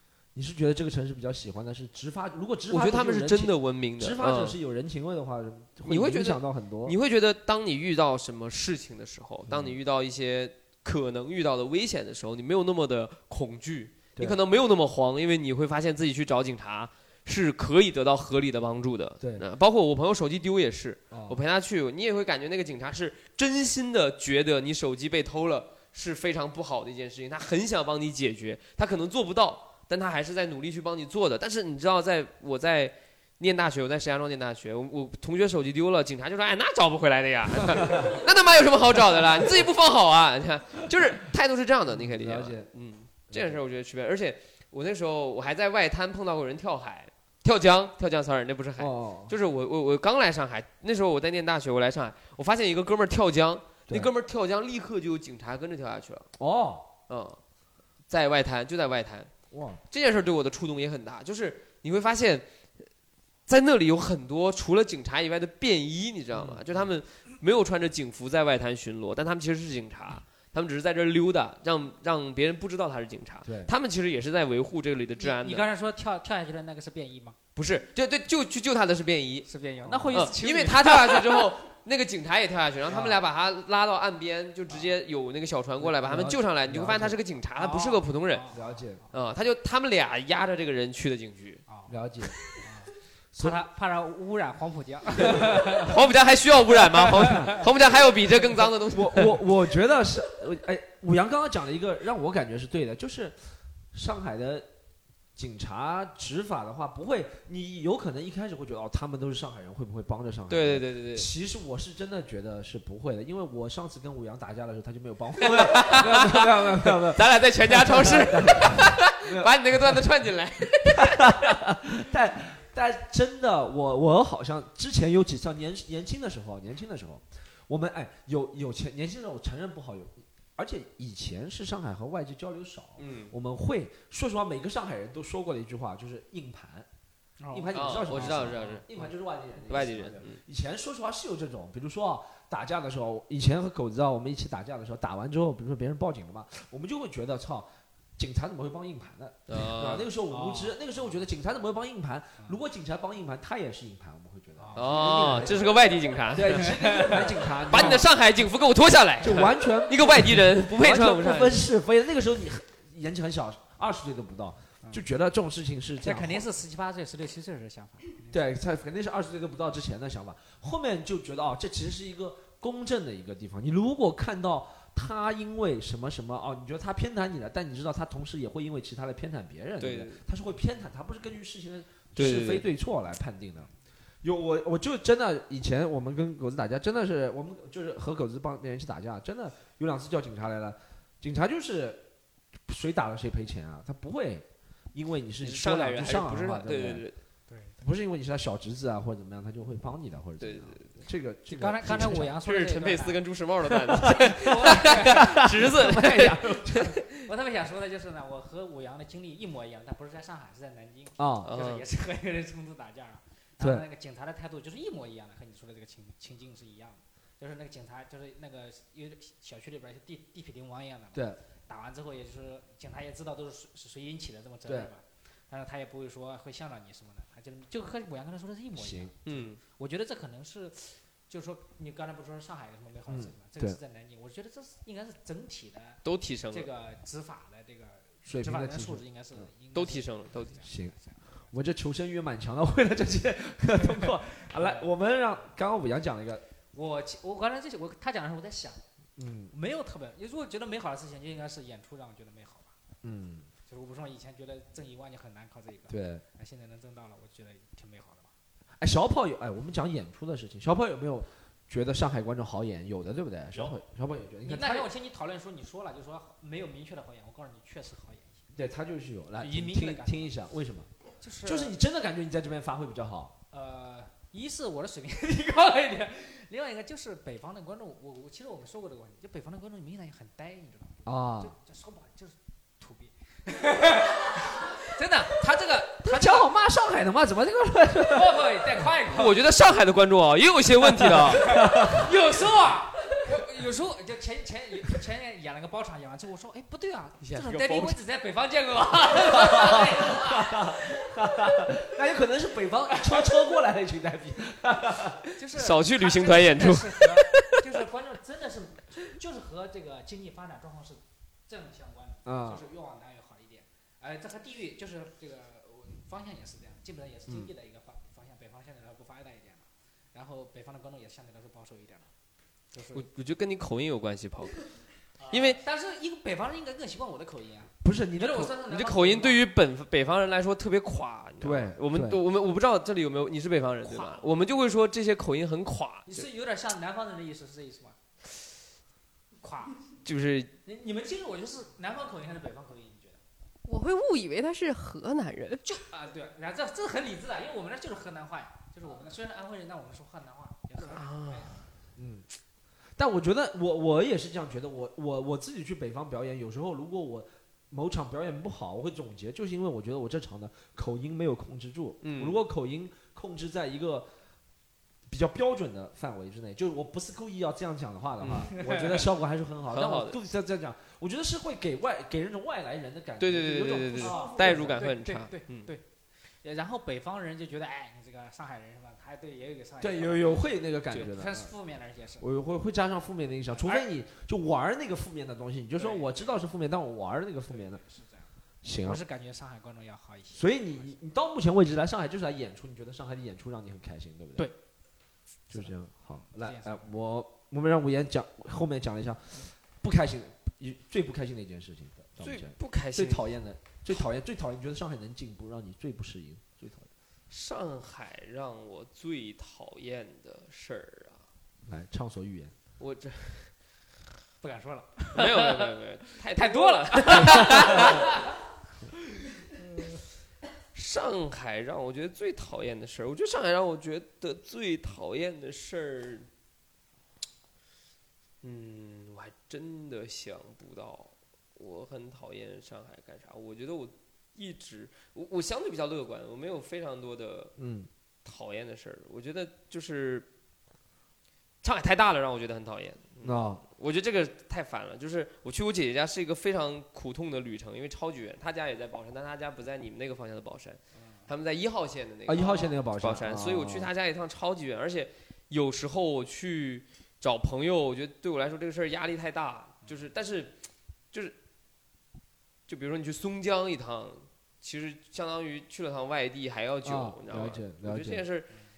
你是觉得这个城市比较喜欢的是执法？如果执法，我觉得他们是真，的文明的，执法者嗯是有人情味的话，你会觉得影响到很多。嗯你会觉得，当你遇到什么事情的时候，当你遇到一些可能遇到的危险的时候，你没有那么的恐惧，对你可能没有那么慌，因为你会发现自己去找警察是可以得到合理的帮助的。对那包括我朋友手机丢也是，啊我陪他去，你也会感觉那个警察是真心的觉得你手机被偷了是非常不好的一件事情，他很想帮你解决，他可能做不到，但他还是在努力去帮你做的。但是你知道，在我在念大学，我在石家庄念大学，我我同学手机丢了，警察就说：“哎，那找不回来的呀，那他妈有什么好找的啦？你自己不放好啊？”你看，就是态度是这样的，你可以理解了吧？解，嗯，这件事儿我觉得区别，而且我那时候我还在外滩碰到过人跳海、跳江、跳江，sorry，那不是海，哦，就是我我我刚来上海，那时候我在念大学，我来上海，我发现一个哥们儿跳江，对那哥们儿跳江立刻就有警察跟着跳下去了，哦，嗯，在外滩就在外滩，哇，这件事对我的触动也很大，就是你会发现，在那里有很多除了警察以外的便衣，你知道嗯吗？就他们没有穿着警服在外滩巡逻，但他们其实是警察，他们只是在这儿溜达，让让别人不知道他是警察对。他们其实也是在维护这里的治安你你的，刚才说跳跳下去的那个是便衣吗？不是？对对，就去救他的是便衣，是便衣，那会嗯因为他跳下去之 后。那个警察也跳下去，然后他啊们俩把他拉到岸边，就直接有那个小船过来把他们救上来。你就会发现他是个哦警察，他不是个普通人了解啊、嗯他就他们俩压着这个人去的警局，了 解，哦怕他怕他污染黄浦江，黄浦江还需要污染吗？黄黄浦江还有比这更脏的东西？我我我觉得是，我哎，武阳刚刚讲了一个让我感觉是对的，就是上海的警察执法的话，不会，你有可能一开始会觉得哦，他们都是上海人，会不会帮着上海人？对对对对对，其实我是真的觉得是不会的，因为我上次跟武阳打架的时候，他就没有帮我。没有没有没有没有没有，咱俩在全家超市 把你那个段子串进来。但但真的，我我好像之前有几次年年轻的时候，年轻的时候，我们哎有有前年轻的时候，我承认不好有，而且以前是上海和外界交流少， 嗯，我们会说实话，每个上海人都说过的一句话就是硬盘，硬盘你知道什么意哦思吗？我知道我知道我知道，硬盘就是外地人的意思嘛，外地人对。嗯以前说实话是有这种，比如说啊打架的时候，以前和狗子啊我们一起打架的时候，打完之后，比如说别人报警了嘛，我们就会觉得操，警察怎么会帮硬盘呢？对吧啊？那个时候我无知，那个时候我觉得警察怎么会帮硬盘？如果警察帮硬盘，他也是硬盘，我们会觉得，哦，这是个外地警察，对，你是一个硬盘警察，把你的上海警服给我脱下来你，知道吗就完 全一个外地人不配完全穿我们上不海分。是非。那个时候你很年纪很小，二十岁都不到，嗯就觉得这种事情是这这样，肯定是十七八岁、十六七岁的时候想法。对，他肯定是二十岁都不到之前的想法。后面就觉得哦，这其实是一个公正的一个地方。你如果看到他因为什么什么哦，你觉得他偏袒你了，但你知道他同时也会因为其他的偏袒别人，对不对？他是会偏袒，他不是根据事情的对对是非对对错来判定的。有我，我就真的以前我们跟狗子打架，真的是我们就是和狗子帮别人一起打架，真的有两次叫警察来了，警察就是谁打了谁赔钱啊，他不会因为你是你是说上海两人句还是上不海是话，？对不对对不是因为你是他小侄子啊或者怎么样，他就会帮你的或者嗯怎么样。这个这个刚才刚才武阳说的这是这陈佩一斯段啊跟朱时茂 的 段子，侄 子。我特别想说的就是呢，我和武阳的经历一模一样，但不是在上海，是在南京，啊，就是嗯也是和一个人冲突 打架啊。对然后那个警察的态度就是一模一样的，和你说的这个情情境是一样的。就是那个警察，就是那个有点小区里边儿地地痞流氓一样的嘛。对。打完之后，也就是警察也知道都是谁谁引起的这么责任对嘛，但是他也不会说会向着你什么的，他就就和武阳刚才说的是一模一样行。嗯，我觉得这可能是，就是说你刚才不是说上海有什么美好的事情吗？这嗯对个是在南京，我觉得这是应该是整体的都提升这了，个执法的这个水执平法的人提素升。质应该是嗯应该都是提升了，都提升了。行，我这求生欲蛮强的， 为了这些通过啊，来，我们让刚刚武阳讲了一个，我其我刚才这些我他讲的时候我在想，嗯没有特别，如果觉得美好的事情，就应该是演出让我觉得美好吧。嗯，就是我不是说以前觉得挣一万就很难靠这一个，对，哎，现在能挣到了，我觉得挺美好的吧。哎，小跑有哎，我们讲演出的事情，小跑有没有觉得上海观众好演？有的，对不对？小跑小跑也觉得，你你看那他天我听你讨论说你说了，就说没有明确的好演，我告诉你确实好演，对他就是有，来移听民的听感觉听一下，为什么？就是啊就是你真的感觉你在这边发挥比较好，呃，一是我的水平 提高了一点，另外一个就是北方的观众，我我其实我们说过这个问题，就北方的观众明显很呆，你知道吗？啊就，就说不好就是土鳖，真的，他这个他讲好骂上海的吗？怎么这个不不再夸一夸， 我觉得上海的观众啊，也有一些问题的啊。 有时候啊。我有时候就前前前年演了个包场，演完之后我说，哎，不对啊，这种呆逼我只在北方见过啊。 那有可能是北方车车过来的一群呆逼。就是少去旅行团演出 他真的是和就是观众真的是就是和这个经济发展状况是正相关的，啊就是越往南越好一点。哎，这和地域就是这个呃方向也是这样，基本上也是经济的一个方嗯方向，北方相对来说不发达一点了，然后北方的观众也相对来说保守一点了。就是我我觉得跟你口音有关系，跑哥，啊因为但是一个北方人应该更习惯我的口音啊，不是你觉的得我口算是你南这方口音对吗于本北方人来说特别垮，你知道吗对我们对我们我不知道这里有没有你是北方人对吧垮？我们就会说这些口音很垮，你是有点像南方人的意思，是这意思吗？垮，就是你你们听着我就是南方口音还是北方口音？你觉得？我会误以为他是河南人，就啊，对，然后这这很理智啊的，因为我们那就是河南话呀，就是我们那虽然是安徽人，但我们说河南话，也河南啊话呀。嗯，但我觉得我我也是这样觉得，我我我自己去北方表演，有时候如果我某场表演不好，我会总结，就是因为我觉得我这场的口音没有控制住。嗯如果口音控制在一个比较标准的范围之内，就是我不是故意要这样讲的话的话，我觉得效果还是很 好。嗯很但好我的故意在这样讲，我觉得是会给外给人种外来人的感觉，对对对有种对对不对舒服的代入感感对会很对差。对嗯，对也然后北方人就觉得，哎，你这个上海人是吧？还对，也有个上海觉。对，人有有会那个感觉的。很嗯负面的解释。我会会加上负面的影响，除哎非你就玩儿那个负面的东西，你就说对我知道是负面，但我玩儿那个负面的，是这样。行我啊。是感觉上海观众要好一些。所以你你你到目前为止来上海就是来演出，你觉得上海的演出让你很开心，对不对？对，就是这样。好，的来是，的哎，我我们让五言讲后面讲一下不开心的，一最不开心的一件事情，到目最前不开最心，讨厌的，最讨厌最讨厌，你觉得上海能进步，让你最不适应，最讨厌。上海让我最讨厌的事儿啊，来，畅所欲言。我这不敢说了， 没有没有没有没有，太太多了。 上海让我觉得最讨厌的事儿，我觉得上海让我觉得最讨厌的事儿，嗯，我还真的想不到。我很讨厌上海干啥？我觉得我一直我我相对比较乐观，我没有非常多的嗯讨厌的事儿。我觉得就是上海太大了，让我觉得很讨厌。那、我觉得这个太烦了。就是我去我姐姐家是一个非常苦痛的旅程，因为超级远。她家也在宝山，但她家不在你们那个方向的宝山，他们在一号线的那个啊，一号线那个宝宝山，哦山，所以我去她家一趟超级远，而且有时候我去找朋友，我觉得对我来说这个事儿压力太大，就是但是就是就比如说你去松江一趟，其实相当于去了趟外地还要久，啊你知道吗？了解我觉了得这件解。事儿，